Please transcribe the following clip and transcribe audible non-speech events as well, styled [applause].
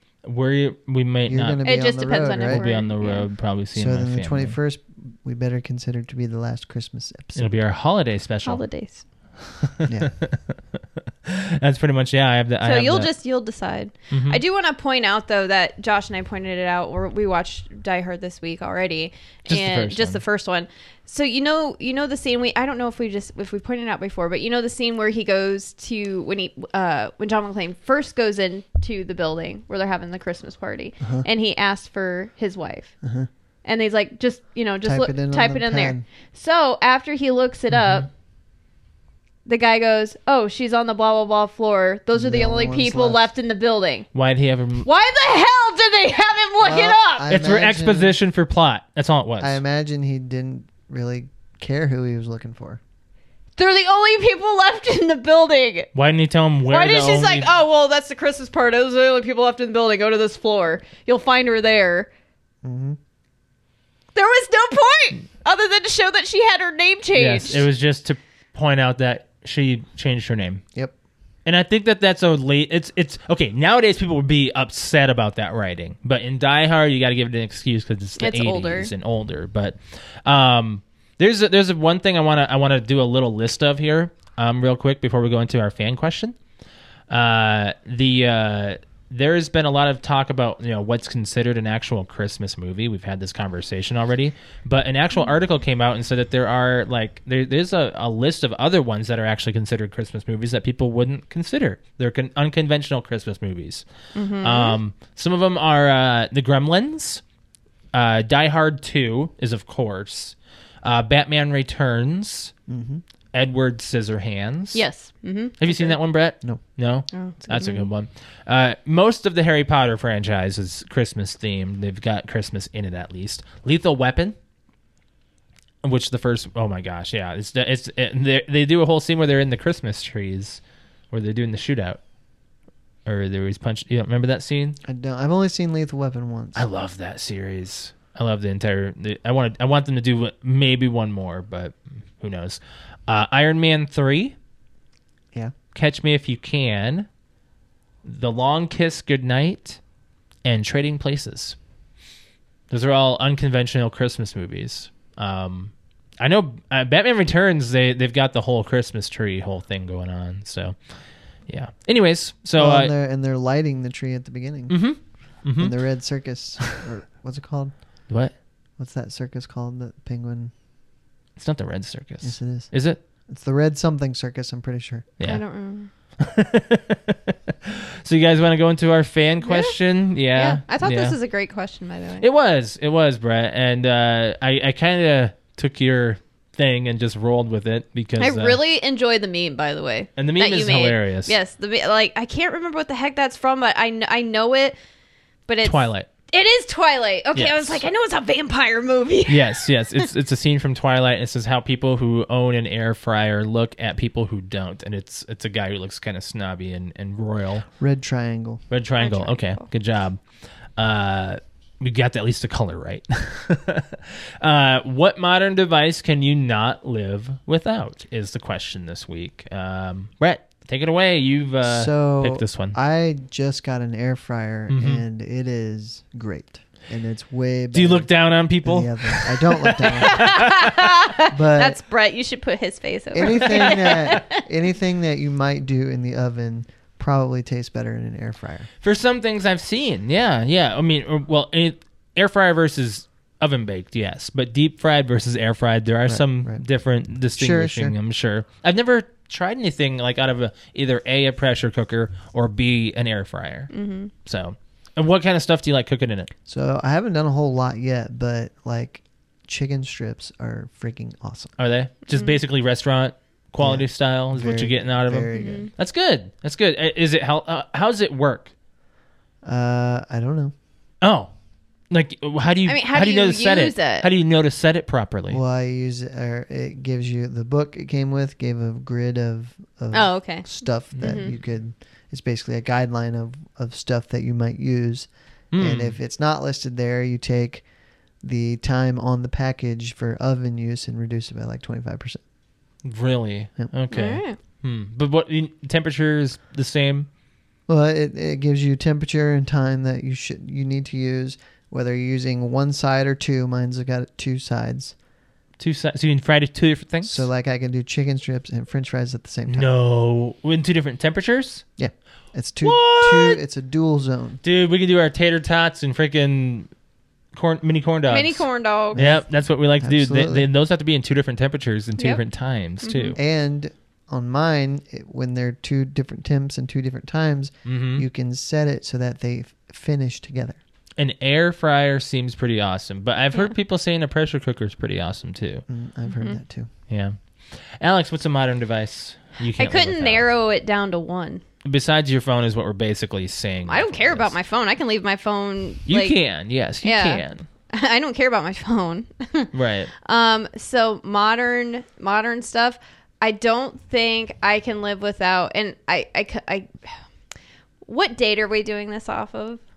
Where you, we might You're not. going to be It on just the depends road, on if right? we'll be on the Yeah. road probably so seeing my then the family. 21st, we better consider to be the last [laughs] Christmas It'll episode. be our holiday special. holidays. yeah. That's pretty much yeah. I have that. So you'll just you'll decide. Mhm. I do want to point out though that Josh and I pointed it out. Or we watched Die Hard this week already, Just the and first just one. the first one. So you know you know the scene we I don't know if we just if we pointed it out before, but you know the scene where he goes to when he uh when John McClane first goes into the building where they're having the Christmas party, and he asks for his wife. And he's like, just you know, just Type look, it in on type the it in there. pad. So after he looks it up, the guy goes, "Oh, she's on the blah blah blah floor. Those are the, The only only ones people left." left. in the building. Why'd he ever? m- Why the hell did they have him look Well, it up? I It's for imagine- exposition for plot. That's all it was. I imagine he didn't really care who he was looking for. They're the only people left in the building. Why didn't he tell him where? Why the did she's only- like, oh well, that's the Christmas part. Those are the only people left in the building. Go to this floor. You'll find her there. Mhm. There was no point other than to show that she had her name changed. Yes, it was just to point out that she changed her name. Yep. And I think that that's a late. It's it's okay. Nowadays, people would be upset about that writing, but in Die Hard, you got to give it an excuse because it's the It's 80s older. and older. But um, there's a, there's a one thing I wanna I wanna do a little list of here, um, real quick before we go into our fan question. Uh, the uh, there has been a lot of talk about you know what's considered an actual Christmas movie. We've had this conversation already, but an actual article came out and said that there are like there, there's a, a list of other ones that are actually considered Christmas movies that people wouldn't consider. They're con- unconventional Christmas movies. Um, some of them are uh, the Gremlins. Uh, Die Hard Two is of course, uh, Batman Returns, Edward Scissorhands. yes. Mm-hmm. Have you seen that one, Brett? No. No? That's a good one. Uh, most of the Harry Potter franchise is Christmas themed. They've got Christmas in it at least. Lethal Weapon, which the first oh my gosh, yeah, it's the- it's it, they- they do a whole scene where they're in the Christmas trees, where they're doing the shootout, or there was punch. You don't remember that scene? I don't, I've only seen Lethal Weapon once. I love that series. I love the entire. The, I want. I want them to do what- maybe one more, but who knows? Uh, Iron Man three. Yeah. Catch Me If You Can, The Long Kiss Goodnight, and Trading Places. Those are all unconventional Christmas movies. Um, I know uh, Batman Returns. They they've got the whole Christmas tree whole thing going on. So, yeah. Anyways, so Well, uh, and, they're, and they're lighting the tree at the beginning. Mhm. Mhm. In the red circus. [laughs] or what's it called? what? What's that circus called? The penguin. It's not the Red Circus, Yes, it is. is it? It's the red something circus. I'm pretty sure. Yeah. I don't remember. [laughs] so you guys want to go into our fan question? Yeah. Yeah. I thought Yeah. this was a great question, by the way. It was. It was, Brett. And uh, I, I kind of took your thing and just rolled with it because I uh, really enjoy the meme, by the way. And the meme that you is made. hilarious. Yes, the me- like I can't remember what the heck that's from, but I kn- I know it. But it's Twilight. It is Twilight. Okay, I Yes. was like, I know it's a vampire movie. Yes, yes, it's it's a scene from Twilight. and It says how people who own an air fryer look at people who don't, and it's it's a guy who looks kind of snobby and, and royal. Red triangle. Red triangle. triangle. Okay, good job. Uh, we got at least the color right. [laughs] uh, what modern device can you not live without? Is the question this week. Um, Brett, take it away. You've uh, so picked this one. Mm-hmm. I just got an air fryer and it is great. And it's way better Do you look down on than the people? other. I don't [laughs] look down. but [laughs] That's Brett. You should put his face over. anything that anything that you might do in the oven probably tastes better in an air fryer. For some things I've seen, yeah, yeah. I mean, or- well, it, air fryer versus oven baked, yes, but deep fried versus air fried, there are some right. different distinguishing. sure. I'm sure. I've never tried anything like out of a either a a pressure cooker or b an air fryer. Mm-hmm. So, and what kind of stuff do you like cooking in it? So I haven't done a whole lot yet, but like chicken strips are freaking awesome. Are they just basically restaurant quality style is what Very- you're getting out of them? Very good. That's good. That's good. Uh, Is it how uh, how does it work? Uh, I don't know. Oh. Like, how do you I mean, how, do you, know to set use it? it? How do you know to set it properly? Well, I use or it gives you the book it came with gave a grid of, of Oh, okay. stuff that you could. It's basically a guideline of of stuff that you might use, Hmm. and if it's not listed there, you take the time on the package for oven use and reduce it by like twenty five percent. Really? Yep. Okay. Alright. Hmm. But what in- temperature is the same? Well, it, it gives you temperature and time that you should you need to use, whether you're using one side or two. Mine's got two sides, Two si- so you can fry to two different things. so like I can do chicken strips and French fries at the same time. no, in two different temperatures, Yeah, it's two What? two. It's a dual zone. dude. We can do our tater tots and freaking corn mini corn dogs. Mini corn dog. Yep, that's what we like to do. They, Absolutely. they, those have to be in two different temperatures and two Yep. Mm-hmm. different times too. And on mine, it, when they're two different temps and two different times, Mm-hmm. Hmm? you can set it so that they f- finish together. An air fryer seems pretty awesome, but I've heard people saying a pressure cooker is pretty awesome too. Mm, I've Mm-hmm. heard that too. Yeah. Alex, what's a modern device you I can't live couldn't without? narrow it down to one. Besides your phone is what we're basically saying. I don't care Yes. about my phone. I can leave my phone. You like, can, yes, you Yeah. can. [laughs] I don't care about my phone. [laughs] Right. Um, so modern modern stuff, I don't think I can live without. And I, I, c- I- what date are we doing this off of?